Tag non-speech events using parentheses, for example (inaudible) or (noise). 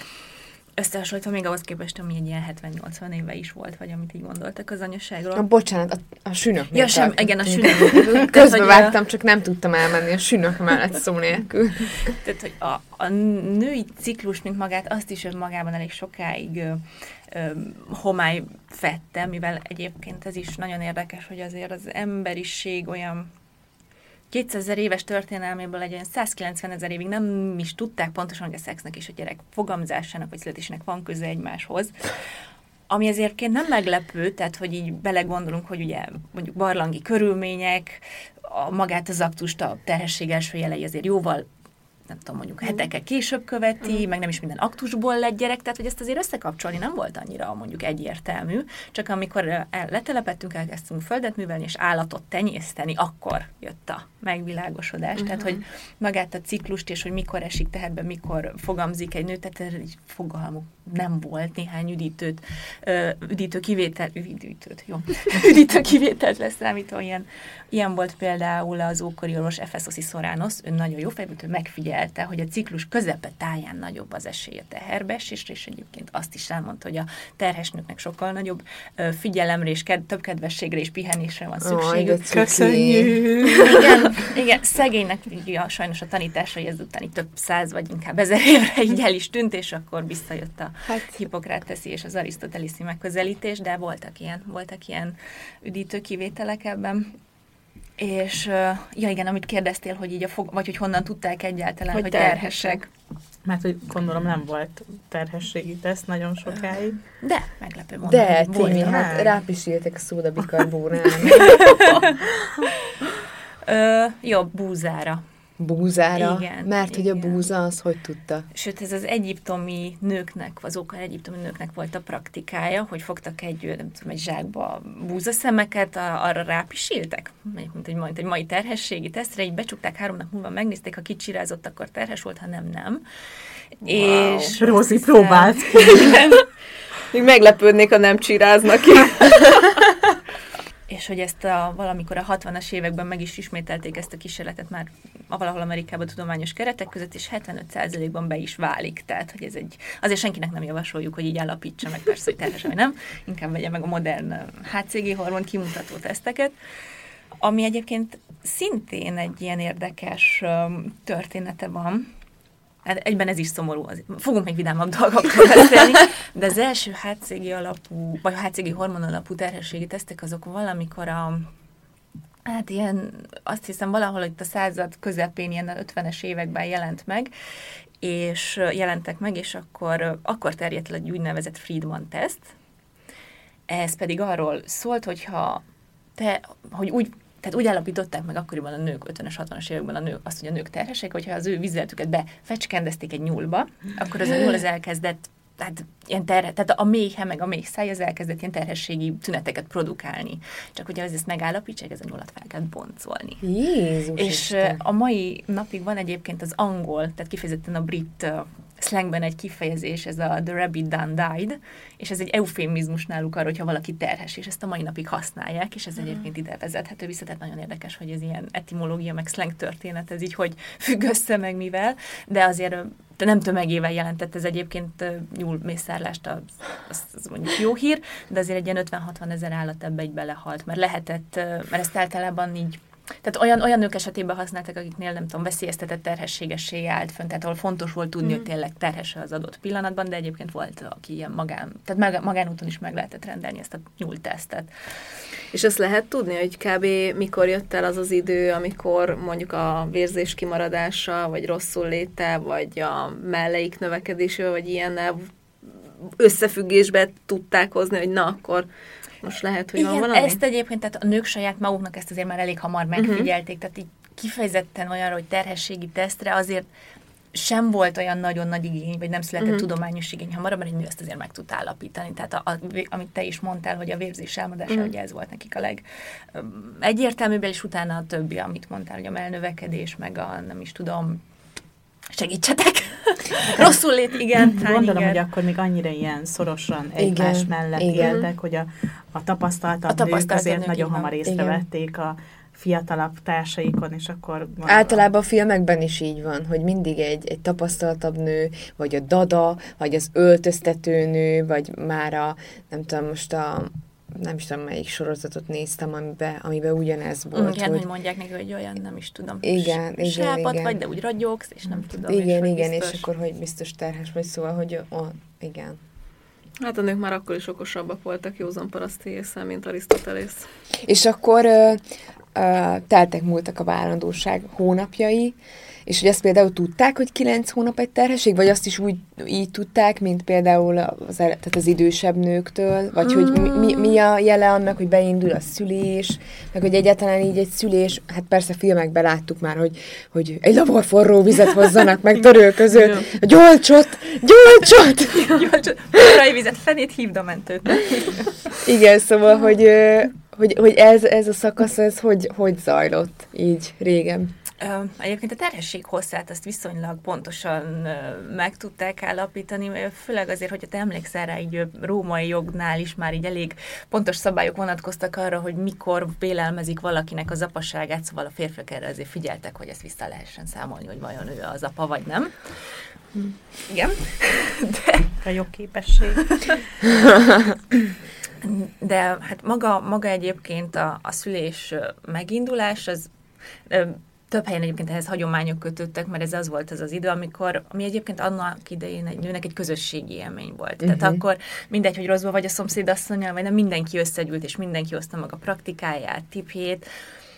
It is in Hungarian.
összehasonlítva még ahhoz képest, ami egy ilyen 70-80 éve is volt, vagy amit így gondoltak az anyaságról. A bocsánat, a, a sünök. Ja, sem, igen, a sünök. Közben vágtam, csak nem tudtam elmenni a sünök mellett szó nélkül. Tehát, hogy a, a női ciklus, mint magát, azt is önmagában elég sokáig ö, ö, homály fette, mivel egyébként ez is nagyon érdekes, hogy azért az emberiség olyan 200 ezer éves történelméből egy olyan 190 ezer évig nem is tudták pontosan, hogy a szexnek és a gyerek fogamzásának vagy születésének van köze egymáshoz. Ami ezért nem meglepő, tehát hogy így belegondolunk, hogy ugye mondjuk barlangi körülmények, a magát az aktust, a terhesség első jelei azért jóval nem tudom, mondjuk hetekkel később követi, meg nem is minden aktusból lett gyerek, tehát hogy ezt azért összekapcsolni nem volt annyira mondjuk egyértelmű, csak amikor el, letelepettünk, elkezdtünk földet művelni, és állatot tenyészteni, akkor jött a megvilágosodás. Uh-huh. Tehát, hogy magát a ciklust, és hogy mikor esik teherbe, mikor fogamzik egy nő, tehát erre így fogalmuk nem volt néhány üdítőt, üdítő kivétel, üdítőt, jó, (laughs) üdítő kivételt leszámítva, ilyen, ilyen volt például az ókori orvos Efesoszi Sorános, ő nagyon jó fejből, ő megfigyelte, hogy a ciklus közepe táján nagyobb az esély a teherbesésre, és egyébként azt is elmondta, hogy a terhes nőknek sokkal nagyobb figyelemre és ked- több kedvességre és pihenésre van szükségük. Oh, Köszönjük! Igen, igen, szegénynek ugye, sajnos a tanításai ezután több száz vagy inkább ezer évre így el is tűnt, és akkor visszajött a hát. hipokráteszi és az arisztoteliszi megközelítés, de voltak ilyen, voltak ilyen üdítő kivételek ebben. És ja igen, amit kérdeztél, hogy így a fog, vagy hogy honnan tudták egyáltalán, hogy, hogy terhesek. Mert hogy gondolom nem volt terhességi teszt nagyon sokáig. De, meglepő mondani. De, Timi, hát rápisíltek a szódabikarbónára. (laughs) (laughs) jó, búzára. Búzára? Igen. Mert igen. hogy a búza az hogy tudta? Sőt, ez az egyiptomi nőknek, az oka egyiptomi nőknek volt a praktikája, hogy fogtak egy, nem tudom, egy zsákba búzaszemeket, arra rápisíltek, mint egy, mint egy mai terhességi tesztre, így becsukták három nap múlva, megnézték, ha kicsirázott, akkor terhes volt, ha nem, nem. Wow. És Rozi próbált ki. (laughs) Még meglepődnék, ha nem csiráznak ki. (laughs) és hogy ezt a, valamikor a 60-as években meg is ismételték ezt a kísérletet már valahol Amerikában tudományos keretek között, és 75%-ban be is válik. Tehát, hogy ez egy, azért senkinek nem javasoljuk, hogy így állapítsa meg persze, hogy terhes, nem, inkább vegye meg a modern HCG hormon kimutató teszteket. Ami egyébként szintén egy ilyen érdekes története van, hát egyben ez is szomorú, fogunk még vidámabb dolgokról (laughs) beszélni, de az első HCG alapú, vagy HCG hormon alapú terhességi tesztek azok valamikor a Hát ilyen, azt hiszem valahol itt a század közepén, ilyen 50-es években jelent meg, és jelentek meg, és akkor, akkor terjedt le egy úgynevezett Friedman teszt. Ez pedig arról szólt, hogyha te, hogy úgy tehát úgy állapították meg akkoriban a nők, 50-es, 60-as években a nők azt, hogy a nők terhesek, hogyha az ő vizeletüket befecskendezték egy nyúlba, akkor az a nyúl az elkezdett tehát ilyen terhe, tehát a méhe meg a méh száj az elkezdett ilyen terhességi tüneteket produkálni. Csak ugye ez ezt megállapítsák, ez a nyulat fel kell boncolni. Jézus És Isten. a mai napig van egyébként az angol, tehát kifejezetten a brit slangben egy kifejezés, ez a the rabbit done died, és ez egy eufémizmus náluk arra, hogyha valaki terhes, és ezt a mai napig használják, és ez uh-huh. egyébként ide vezethető vissza, tehát nagyon érdekes, hogy ez ilyen etimológia, meg slang történet, ez így hogy függ össze, meg mivel, de azért de nem tömegével jelentett ez egyébként nyúl mészárlást, az, az, az mondjuk jó hír, de azért egy ilyen 50-60 ezer állat ebbe egy belehalt, mert lehetett, mert ezt általában így tehát olyan, olyan nők esetében használtak, akiknél nem tudom, veszélyeztetett terhességessé állt fönn, tehát ahol fontos volt tudni, mm. hogy tényleg terhes az adott pillanatban, de egyébként volt, aki ilyen magán, tehát magánúton is meg lehetett rendelni ezt a nyúltesztet. És ezt lehet tudni, hogy kb. mikor jött el az az idő, amikor mondjuk a vérzés kimaradása, vagy rosszul léte, vagy a melleik növekedésével, vagy ilyennel összefüggésbe tudták hozni, hogy na, akkor most lehet, hogy Igen, van valami? ezt egyébként, tehát a nők saját maguknak ezt azért már elég hamar mhm. megfigyelték, uh-huh. tehát így kifejezetten olyanra, hogy terhességi tesztre azért sem volt olyan nagyon nagy igény, vagy nem született uh-huh. tudományos igény hamarabb, mert egy nő ezt azért meg tud állapítani. Tehát a, a, amit te is mondtál, hogy a vérzés elmondása, uh-huh. hogy ez volt nekik a leg egyértelműbb, és utána a többi, amit mondtál, hogy a melnövekedés, meg a nem is tudom, segítsetek. (laughs) Rosszul lét, igen. Gondolom, igen. hogy akkor még annyira ilyen szorosan egymás igen, mellett igen. éltek, hogy a, a tapasztaltabb a tapasztalt nők azért nők nagyon hamar észrevették a fiatalabb társaikon, és akkor... Gondolom. Általában a filmekben is így van, hogy mindig egy, egy tapasztaltabb nő, vagy a dada, vagy az öltöztető nő, vagy már a, nem tudom, most a, nem is tudom, melyik sorozatot néztem, amiben, amiben ugyanez volt. Igen, hogy, hogy mondják neki, hogy olyan, nem is tudom. Igen, igen, sápat igen. vagy, de úgy ragyogsz, és nem tudom. Igen, és igen, biztos... és akkor, hogy biztos terhes vagy, szóval, hogy ó, igen. Hát a nők már akkor is okosabbak voltak józan paraszti észre, mint Arisztotelész. És akkor ö, teltek múltak a várandóság hónapjai, és hogy ezt például tudták, hogy kilenc hónap egy terhesség, vagy azt is úgy így tudták, mint például az, tehát az idősebb nőktől, vagy hogy mi, mi, a jele annak, hogy beindul a szülés, meg hogy egyáltalán így egy szülés, hát persze filmekben láttuk már, hogy, hogy egy labor forró vizet hozzanak meg törő között, gyolcsot, gyolcsot! (laughs) gyolcsot, vizet, fenét hívd a mentőt. (laughs) Igen, szóval, hogy, hogy, hogy ez, ez a szakasz, ez hogy, hogy zajlott így régen? Egyébként a terhesség hosszát azt viszonylag pontosan meg tudták állapítani, főleg azért, hogyha te emlékszel rá, így római jognál is már így elég pontos szabályok vonatkoztak arra, hogy mikor vélelmezik valakinek az apaságát, szóval a férfiak erre azért figyeltek, hogy ezt vissza lehessen számolni, hogy vajon ő az apa vagy nem. Igen. De... A jogképesség. De hát maga, maga egyébként a, a szülés megindulás, az több helyen egyébként ehhez hagyományok kötöttek, mert ez az volt az az idő, amikor, ami egyébként annak idején egy nőnek egy közösségi élmény volt. Uh-huh. Tehát akkor mindegy, hogy rosszban vagy a szomszédasszonyal, vagy nem mindenki összegyűlt, és mindenki hozta meg a praktikáját, tipjét,